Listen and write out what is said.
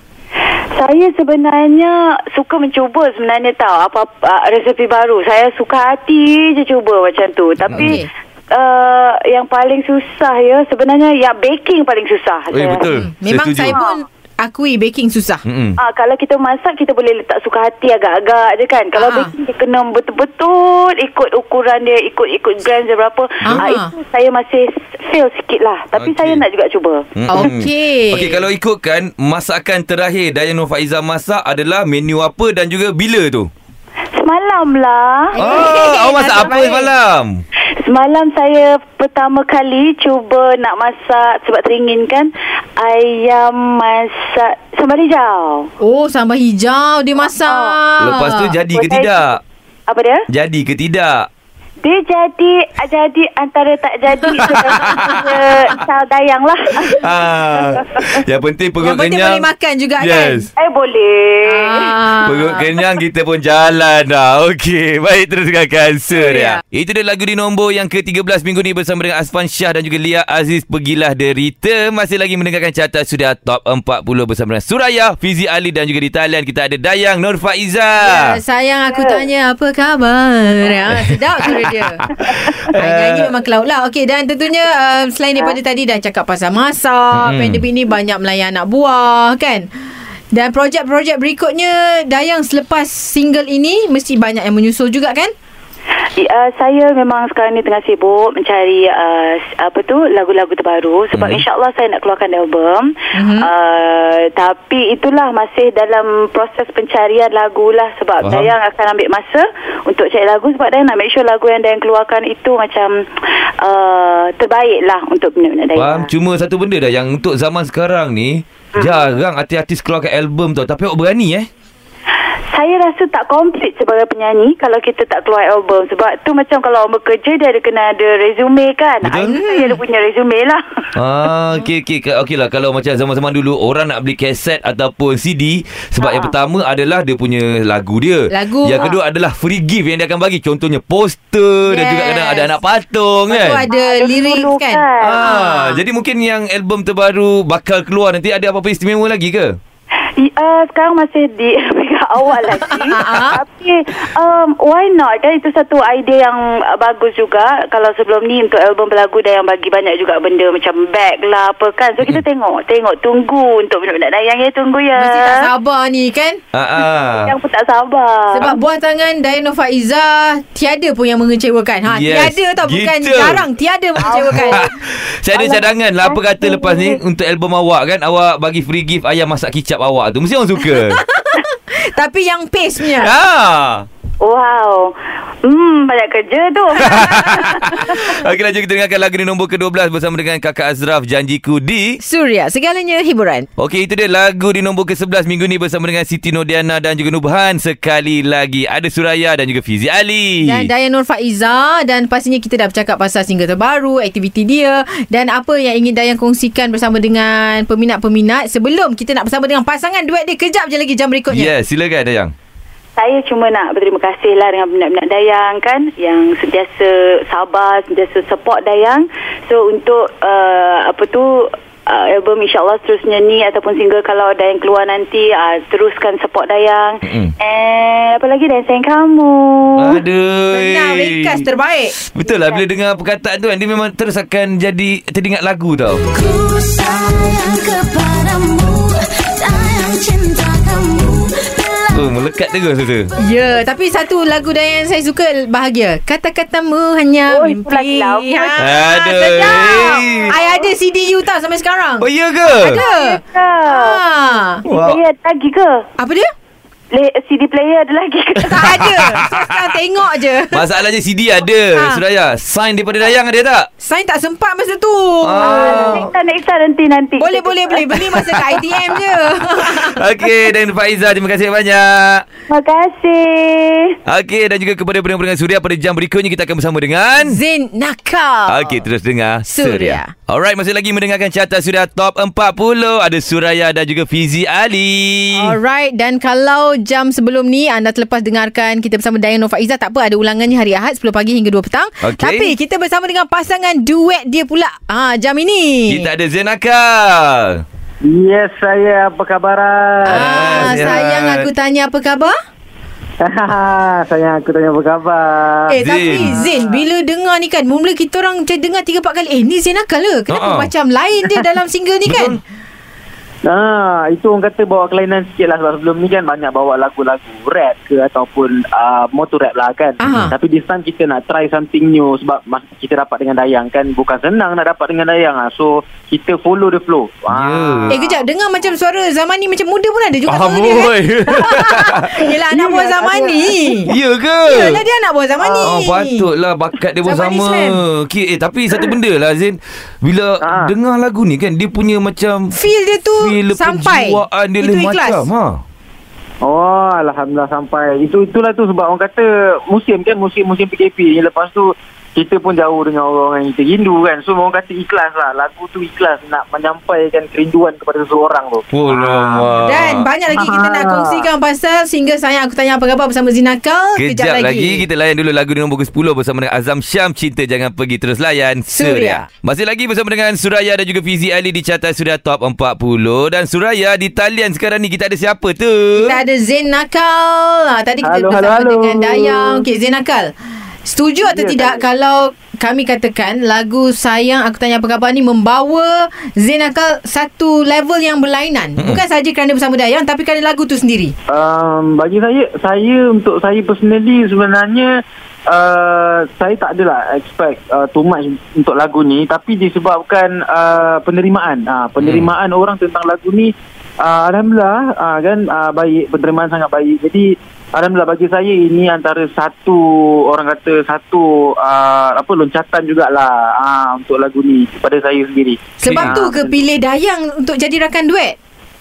Saya sebenarnya suka mencuba sebenarnya tau apa, apa resepi baru. Saya suka hati je cuba macam tu. Hmm. Okey. Tapi okay. uh, yang paling susah ya sebenarnya yang baking paling susah. Eh, betul. Hmm, memang setuju. Hmm. saya, pun akui baking susah. Mm-mm. Ah kalau kita masak kita boleh letak suka hati agak-agak je kan. Kalau Ah. baking dia kena betul-betul ikut ukuran dia, ikut ikut gram dia berapa. Ah. Ah. itu saya masih fail sikit lah. Tapi Okey. saya nak juga cuba. Mm-mm. Okey. Okey, kalau ikutkan masakan terakhir Dayana Faiza masak adalah menu apa dan juga bila tu? Semalam lah. Oh, awak masak apa Baik. semalam? Semalam saya pertama kali cuba nak masak sebab teringin kan ayam masak sambal hijau. Oh, sambal hijau dia masak. Lepas tu jadi ke Boleh. tidak? Apa dia? Jadi ke tidak? Dia jadi jadi antara tak jadi sebenarnya sal dayang lah. Ah, yang penting perut Yang penting kenyang. boleh makan juga, kan? yes. Eh boleh. Ah. Perut kenyang kita pun jalan dah. Okey, baik terus dengarkan Surya. Itu dia lagu di nombor yang ke-13 minggu ni bersama dengan Asfan Syah dan juga Lia Aziz Pergilah Derita. Masih lagi mendengarkan carta sudah top 40 bersama dengan Suraya, Fizi Ali dan juga di talian kita ada Dayang Nur Faiza. Ya, sayang aku Kan? tanya apa khabar. Ha, sedap suara dia. Ah. Hari-hari memang kelaut lah. Okey dan tentunya uh, selain daripada Ya. tadi dah cakap pasal masak, Mm-mm. mm-hmm. pandemik ni banyak melayan anak buah kan. Dan projek-projek berikutnya Dayang selepas single ini mesti banyak yang menyusul juga kan? Uh, saya memang sekarang ni tengah sibuk mencari uh, s- apa tu lagu-lagu terbaru sebab Mhm. mm-hmm. insyaallah saya nak keluarkan album. Mhm. Hmm. Mm-hmm. Uh, tapi itulah masih dalam proses pencarian lagu lah sebab Faham. Faham. Dayang akan ambil masa untuk cari lagu sebab Dayang nak make sure lagu yang Dayang keluarkan itu macam uh, terbaik lah untuk minat-minat Faham? Dayang. Cuma satu benda dah yang untuk zaman sekarang ni jarang artis-artis keluarkan album tau. Tapi awak berani eh. Saya rasa tak komplit sebagai penyanyi kalau kita tak keluar album sebab tu macam kalau orang bekerja dia ada kena ada resume kan. Betul. Betul. Saya ada punya resume lah. Ah, okey okey Ka- okey lah kalau macam zaman-zaman dulu orang nak beli kaset ataupun CD sebab yang pertama adalah dia punya lagu dia. Ah. Lagu. ah. Yang kedua adalah free gift yang dia akan bagi. Contohnya poster yes. dan juga Yes. kadang ada anak patung Lepas kan. tu ada ada lirik dulu kan? kan? Ah, jadi mungkin yang album terbaru bakal keluar nanti ada apa-apa istimewa lagi ke? I- Uh, sekarang masih di peringkat awal lagi Ha, Tapi um, why not kan Itu satu idea yang uh, bagus juga Kalau sebelum ni untuk album berlagu Dah yang bagi banyak juga benda Macam bag lah apa kan So kita tengok Tengok tunggu Untuk minat-minat dayang ya Tunggu ya Hmm. Mesti tak sabar ni kan? Ah, ah. Yang pun tak sabar Sebab buah tangan Dayana Faiza tiada pun yang mengecewakan. Ha, Yes, tiada tau bukan gitu. jarang tiada mengecewakan. Saya ada cadangan lah Apa kata lepas ni Untuk album awak kan Awak bagi free gift Ayam masak kicap awak tu Mesti orang suka Tapi yang pace punya. ah. Wow Hmm banyak kerja tu Okey lanjut kita dengarkan lagu di nombor ke-12 Bersama dengan kakak Azraf Janjiku di Suria, segalanya hiburan. Okey itu dia lagu di nombor ke-11 minggu ni Bersama dengan Siti Nodiana dan juga Nubhan Sekali lagi ada Suraya dan juga Fizi Ali Dan Dayang Nur Faiza dan pastinya kita dah bercakap pasal single terbaru, aktiviti dia dan apa yang ingin Dayang kongsikan bersama dengan peminat-peminat sebelum kita nak bersama dengan pasangan duet dia kejap je lagi jam berikutnya. Ya yeah, silakan Dayang Saya cuma nak berterima kasih lah dengan penat-penat Dayang kan yang sentiasa sabar, sentiasa support Dayang. So untuk uh, apa tu uh, album insyaAllah seterusnya ni ataupun single kalau ada yang keluar nanti uh, teruskan support Dayang Mm-mm. and apa lagi dan sayang kamu Oh, Aduh. Senang Rekas terbaik Betul lah bila dengar perkataan tu kan dia memang terus akan jadi teringat lagu tau. Ku sayang kepadamu Sayang cinta kamu Bila Oh melekat terus tu. Ya, tapi satu lagu dah yang saya suka bahagia. Kata-katamu hanya Oh, itu mimpi. Ha, lagu lama. Aduh. sedap. Eh. I ada CD you tau sampai sekarang. Oh iya ke? Ada. Ha. Ha. Wah. Player ada lagi ke? Apa dia? Play, CD player ada lagi ke? Tak ada. So, sekarang tengok je. Masalahnya CD ada Ha. Suraya Sign daripada Dayang ada tak? Saya tak sempat masa tu. Ah. Next time, next time nanti nanti. Boleh, boleh, boleh. Beli masa kat ITM je. Okey dan Faiza terima kasih banyak Terima kasih. Okey dan juga kepada pendengar-pendengar Suria Pada jam berikutnya kita akan bersama dengan Zain Nakal. Okey terus dengar Suria. Suria. Alright masih lagi mendengarkan carta Suria Top 40 Ada Suraya dan juga Fizi Ali Alright dan kalau jam sebelum ni anda terlepas dengarkan kita bersama Dayang Nova Izzah tak apa ada ulangannya hari Ahad 10 pagi hingga 2 petang. Okey. Tapi kita bersama dengan pasangan duet dia pula. Ah jam ini. Kita ada Zain Akal Yes, saya. Apa khabaran? Ah, Ah, sihat. sayang aku tanya apa khabar? saya aku tanya apa khabar. Ah, Eh Zin. tapi Zin bila dengar ni kan mula kita orang macam dengar 3 4 kali eh ni Zin akal le. Kenapa Ha-ha. macam lain dia dalam single ni kan? Ah, itu orang kata bawa kelainan sikit lah sebab sebelum ni kan banyak bawa lagu-lagu rap ke ataupun uh, motor rap lah kan. Aha. Tapi this time kita nak try something new sebab mas- kita dapat dengan Dayang kan bukan senang nak dapat dengan Dayang ah. So kita follow the flow. Ah. Ya. Eh kejap dengar macam suara zaman ni macam muda pun ada juga Ah suara dia kan. boy Yelah anak lah, buah zaman ni. Ya ke? Yelah dia anak buah zaman ni. Oh, patutlah bakat dia pun Zaman sama. Islam. Okay, eh, tapi satu benda lah Zain. Bila ha. Ah. dengar lagu ni kan, dia punya macam Feel dia tu feel sampai. penjiwaan dia Itu lain ikhlas. macam. Ha. Oh, alhamdulillah sampai. Itu itulah tu sebab orang kata musim kan musim-musim PKP ni lepas tu kita pun jauh dengan orang yang kita rindu kan. So orang kata ikhlas lah. Lagu tu ikhlas nak menyampaikan kerinduan kepada seseorang tu. Oh, lama. Dan banyak lagi kita nak Ah. kongsikan pasal single sayang aku tanya apa khabar bersama Zinakal Kejap, Kejap lagi. lagi kita layan dulu lagu nombor ke-10 bersama dengan Azam Syam Cinta Jangan Pergi Terus Layan Suria. Suria. Masih lagi bersama dengan Suraya dan juga Fizi Ali di carta Suria Top 40 dan Suraya di talian sekarang ni kita ada siapa tu? Kita ada Zain Nakal. Ah, Tadi kita Halo, bersama halo, halo. dengan Dayang. Okey Zain Nakal. Setuju atau Ya, tidak saya. kalau kami katakan lagu Sayang Aku Tanya Apa Khabar ni membawa Zain Nakal satu level yang berlainan. Bukan saja kerana bersama Dayang tapi kerana lagu tu sendiri. Um, bagi saya, saya untuk saya personally sebenarnya uh, saya tak adalah expect uh, too much untuk lagu ni tapi disebabkan uh, penerimaan uh, penerimaan hmm. orang tentang lagu ni uh, alhamdulillah uh, kan uh, baik penerimaan sangat baik. Jadi alhamdulillah bagi saya ini antara satu orang kata satu uh, apa loncatan jugalah uh, untuk lagu ni pada saya sendiri. Sebab Ya. Ah, tu ke betul. pilih Dayang untuk jadi rakan duet?